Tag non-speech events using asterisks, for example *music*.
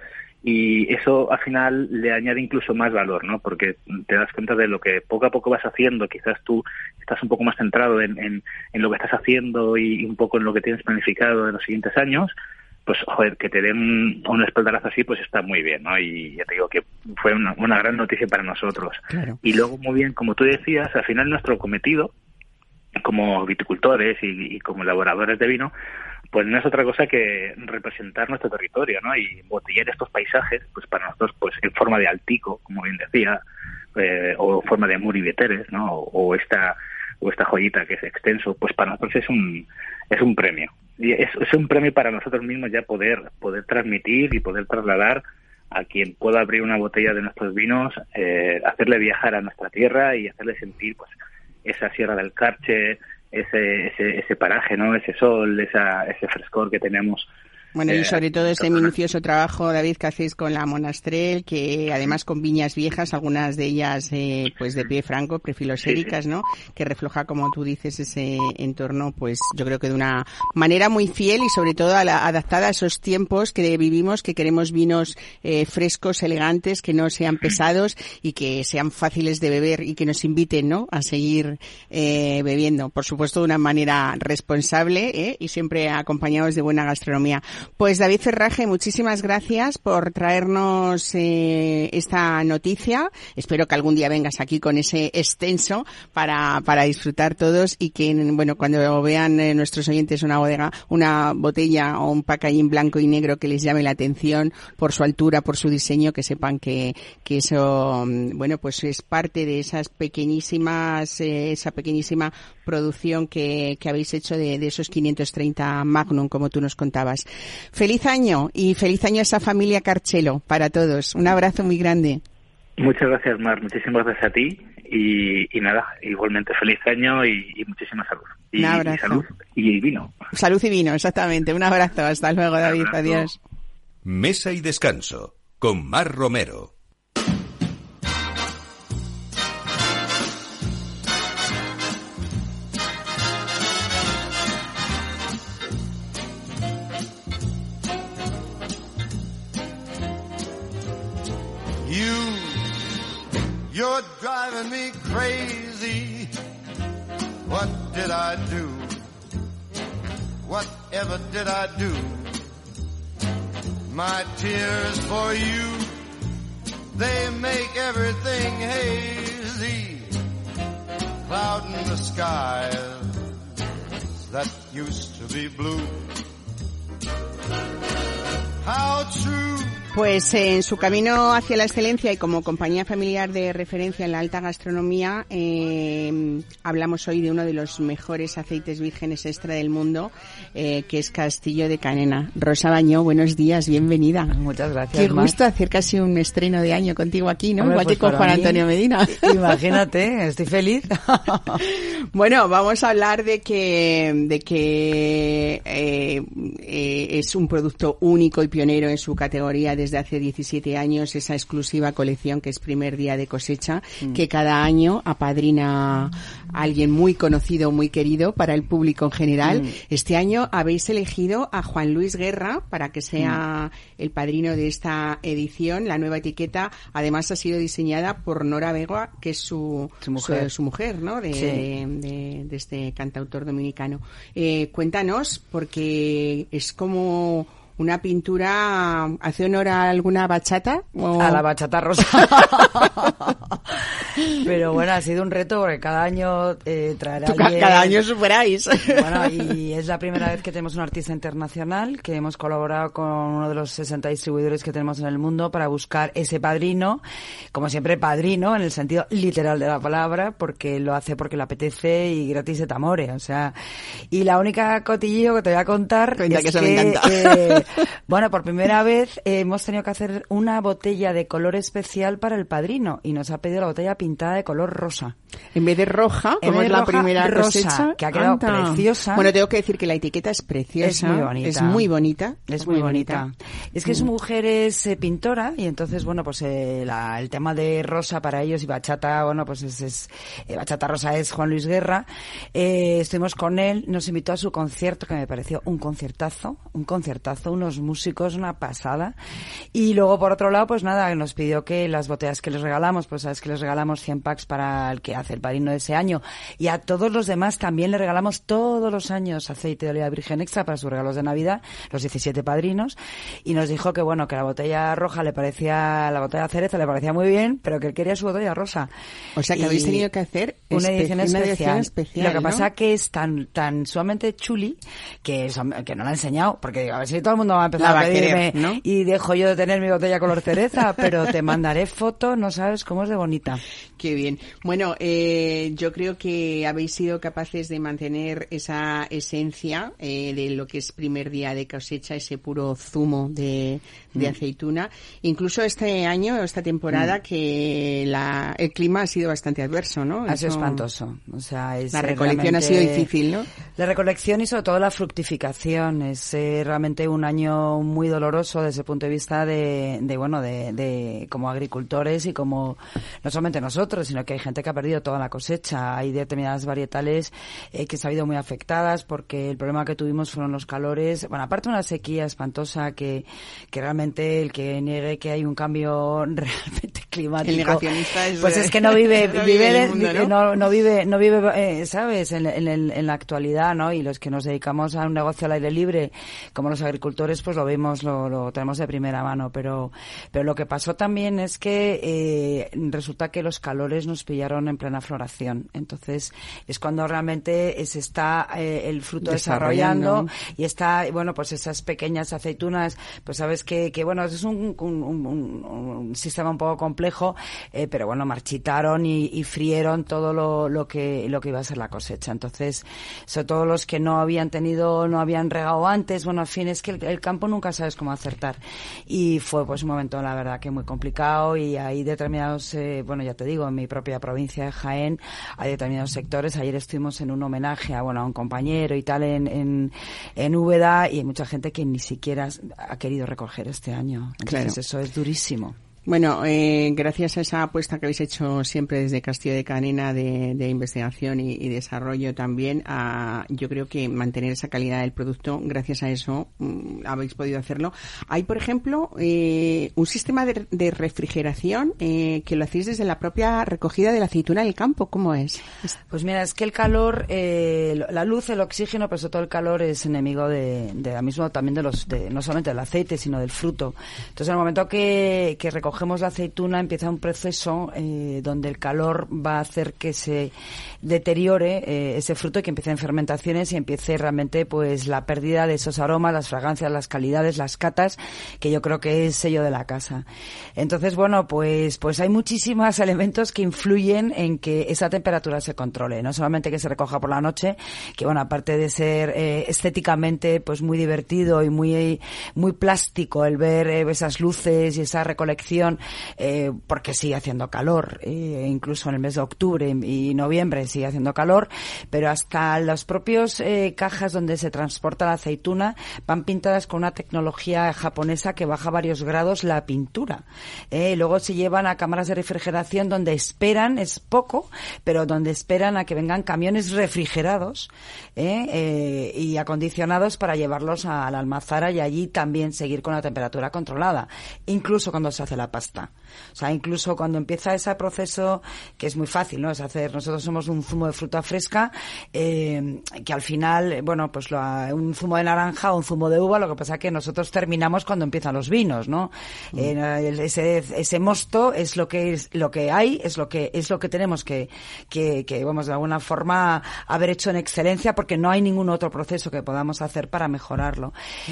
y eso al final le añade incluso más valor, ¿no? Porque te das cuenta de lo que poco a poco vas haciendo, quizás tú estás un poco más centrado en, en, en lo que estás haciendo y un poco en lo que tienes planificado en los siguientes años, pues joder, que te den un espaldarazo así, pues está muy bien, ¿no? Y ya te digo que fue una, una gran noticia para nosotros. Y luego, muy bien, como tú decías, al final nuestro cometido, como viticultores y, y como elaboradores de vino, pues no es otra cosa que representar nuestro territorio, ¿no? Y botillar estos paisajes, pues para nosotros, pues en forma de altico, como bien decía, eh, o forma de muribeteres, ¿no? O, esta o esta joyita que es extenso, pues para nosotros es un es un premio y es, es un premio para nosotros mismos ya poder poder transmitir y poder trasladar a quien pueda abrir una botella de nuestros vinos, eh, hacerle viajar a nuestra tierra y hacerle sentir pues esa sierra del Carche, ese, ese, ese paraje, ¿no? Ese sol, esa, ese frescor que tenemos bueno, y eh, sobre todo ese minucioso trabajo, David, que hacéis con la Monastrel, que además con viñas viejas, algunas de ellas eh, pues de pie franco, prefiloséricas, ¿no? Que refleja, como tú dices, ese entorno, pues yo creo que de una manera muy fiel y sobre todo adaptada a esos tiempos que vivimos, que queremos vinos eh, frescos, elegantes, que no sean pesados y que sean fáciles de beber y que nos inviten, ¿no? A seguir bebiendo. Por supuesto, de una manera responsable y siempre acompañados de buena gastronomía. Pues David Ferraje, muchísimas gracias por traernos eh, esta noticia. Espero que algún día vengas aquí con ese extenso para, para disfrutar todos y que, bueno, cuando vean eh, nuestros oyentes una bodega, una botella o un packaging blanco y negro que les llame la atención por su altura, por su diseño, que sepan que, que eso, mm, bueno, pues es parte de esas pequeñísimas, eh, esa pequeñísima producción que, que habéis hecho de, de esos 530 Magnum, como tú nos contabas. Feliz año y feliz año a esa familia Carchelo para todos. Un abrazo muy grande. Muchas gracias, Mar. Muchísimas gracias a ti. Y, nada, igualmente feliz año y, muchísima salud. Y, Un abrazo. Y salud y vino. Salud y vino, exactamente. Un abrazo. Hasta luego, David. Adiós. Mesa y descanso con Mar Romero. You're driving me crazy. What did I do? Whatever did I do? My tears for you, they make everything hazy. Clouding the skies that used to be blue. How true Pues en su camino hacia la excelencia y como compañía familiar de referencia en la alta gastronomía, eh, hablamos hoy de uno de los mejores aceites vírgenes extra del mundo, eh, que es Castillo de Canena. Rosa Bañó, buenos días, bienvenida. Muchas gracias. Qué gusto hacer casi un estreno de año contigo aquí, ¿no? Igual pues que con Juan Antonio Medina. *laughs* Imagínate, estoy feliz. *laughs* bueno, vamos a hablar de que, de que eh, es un producto único y pionero en su categoría desde hace 17 años esa exclusiva colección que es Primer Día de Cosecha, mm. que cada año apadrina a alguien muy conocido, muy querido para el público en general. Mm. Este año habéis elegido a Juan Luis Guerra para que sea mm. el padrino de esta edición. La nueva etiqueta además ha sido diseñada por Nora Vega, que es su, su mujer, su, mujer ¿no? De, de, de, este cantautor dominicano. Eh, cuéntanos, porque es como una pintura hace honor a alguna bachata a la bachata rosa. *laughs* Pero bueno ha sido un reto porque cada año eh, traerá cada año superáis. Bueno y es la primera vez que tenemos un artista internacional que hemos colaborado con uno de los 60 distribuidores que tenemos en el mundo para buscar ese padrino como siempre padrino en el sentido literal de la palabra porque lo hace porque le apetece y gratis de tamore o sea. Y la única cotillillo que te voy a contar es que, me encanta. Eh, bueno, por primera vez eh, hemos tenido que hacer una botella de color especial para el padrino y nos ha pedido la botella pintada de color rosa. En vez de roja, como es la primera rosa, que ha quedado preciosa. Bueno, tengo que decir que la etiqueta es preciosa. Es muy bonita. Es muy bonita. Es muy, bonita. Es que su mm. mujer es eh, pintora y entonces, bueno, pues eh, el tema de rosa para ellos y bachata, bueno, pues es, bachata rosa es Juan Luis Guerra. estuvimos con él, nos invitó a su concierto que me pareció un conciertazo, un conciertazo, unos músicos, una pasada. Y luego, por otro lado, pues nada, nos pidió que las botellas que les regalamos, pues sabes que les regalamos 100 packs para el que hace el padrino de ese año. Y a todos los demás también le regalamos todos los años aceite de oliva virgen extra para sus regalos de Navidad, los 17 padrinos. Y nos dijo que, bueno, que la botella roja le parecía, la botella cereza le parecía muy bien, pero que él quería su botella rosa. O sea, que habéis tenido que hacer una edición, especial. especial. Lo que pasa que es tan, tan sumamente chuli que, que no la ha enseñado, porque a ver si todo el mundo va a empezar a pedirme y dejo yo de tener mi botella color cereza, pero te mandaré foto, no sabes cómo es de bonita. Qué bien. Bueno, eh, yo creo que habéis sido capaces de mantener esa esencia eh, de lo que es primer día de cosecha, ese puro zumo de, de Mm. aceituna. Incluso este año, esta temporada, que la, el clima ha sido bastante adverso, ¿no? Ha sido Eso- espantoso. O sea, es La recolección ha sido difícil, ¿no? La recolección y sobre todo la fructificación es eh, realmente un año muy doloroso desde el punto de vista de, de, bueno, de, de como agricultores y como no solamente nosotros, sino que hay gente que ha perdido toda la cosecha. Hay determinadas varietales eh, que se han ido muy afectadas porque el problema que tuvimos fueron los calores. Bueno, aparte una sequía espantosa que, que realmente el que niegue que hay un cambio *laughs* realmente climático. El negacionista es- Pues es que no vive, *laughs* no vive, vive el mundo, ¿no? no, no vive, no vive, eh, sabes, en, en, en la actualidad, ¿no? Y los que nos dedicamos a un negocio al aire libre, como los agricultores, pues lo vemos, lo, lo tenemos de primera mano. Pero, pero lo que pasó también es que eh, resulta que los calores nos pillaron en plena floración. Entonces es cuando realmente se está eh, el fruto Desarrollando. desarrollando y está, bueno, pues esas pequeñas aceitunas, pues sabes que, que bueno, es un, un- un- un- un sistema un poco complejo, eh, pero bueno, marchitaron y, y frieron todo lo, lo que, lo que iba a ser la cosecha. Entonces, sobre todo los que no habían tenido, no habían regado antes, bueno, al fin es que el, el campo nunca sabes cómo acertar. Y fue pues un momento, la verdad, que muy complicado y hay determinados, eh, bueno, ya te digo, en mi propia provincia de Jaén hay determinados sectores. Ayer estuvimos en un homenaje a, bueno, a un compañero y tal en, en, en Úbeda y hay mucha gente que ni siquiera ha querido recoger este año. Entonces Claro. eso es durísimo. Bueno, eh, gracias a esa apuesta que habéis hecho siempre desde Castillo de Canena de, investigación y, desarrollo también, a, yo creo que mantener esa calidad del producto, gracias a eso mm, habéis podido hacerlo. Hay, por ejemplo, eh, un sistema de, de refrigeración eh, que lo hacéis desde la propia recogida de la aceituna del campo. ¿Cómo es? Pues mira, es que el calor, eh, la luz, el oxígeno, pero sobre todo el calor es enemigo de, de la misma, también de los, de, no solamente del aceite, sino del fruto. Entonces, en el momento que, que recogemos la aceituna, empieza un proceso eh, donde el calor va a hacer que se deteriore eh, ese fruto y que empiecen fermentaciones y empiece realmente pues la pérdida de esos aromas, las fragancias, las calidades, las catas, que yo creo que es sello de la casa. Entonces, bueno, pues, pues hay muchísimos *laughs* elementos que influyen en que esa temperatura se controle. No solamente que se recoja por la noche, que bueno, aparte de ser eh, estéticamente pues muy divertido y muy, muy plástico el ver eh, esas luces y esa recolección, eh, porque sigue haciendo calor, eh, incluso en el mes de octubre y noviembre sigue haciendo calor, pero hasta los propios eh, cajas donde se transporta la aceituna van pintadas con una tecnología japonesa que baja varios grados la pintura. Eh, luego se llevan a cámaras de refrigeración donde esperan, es poco, pero donde esperan a que vengan camiones refrigerados eh, eh, y acondicionados para llevarlos a la almazara y allí también seguir con la temperatura controlada, incluso cuando se hace la pasta. O sea, incluso cuando empieza ese proceso, que es muy fácil, ¿no? Es hacer, nosotros somos un zumo de fruta fresca, eh, que al final, eh, bueno, pues lo- un zumo de naranja o un zumo de uva, lo que pasa es que nosotros terminamos cuando empiezan los vinos, ¿no? Eh, el- ese, ese mosto es lo que es, lo que hay, es lo que, es lo que tenemos que, que, que, vamos, de alguna forma haber hecho en excelencia porque no hay ningún otro proceso que podamos hacer para mejorarlo.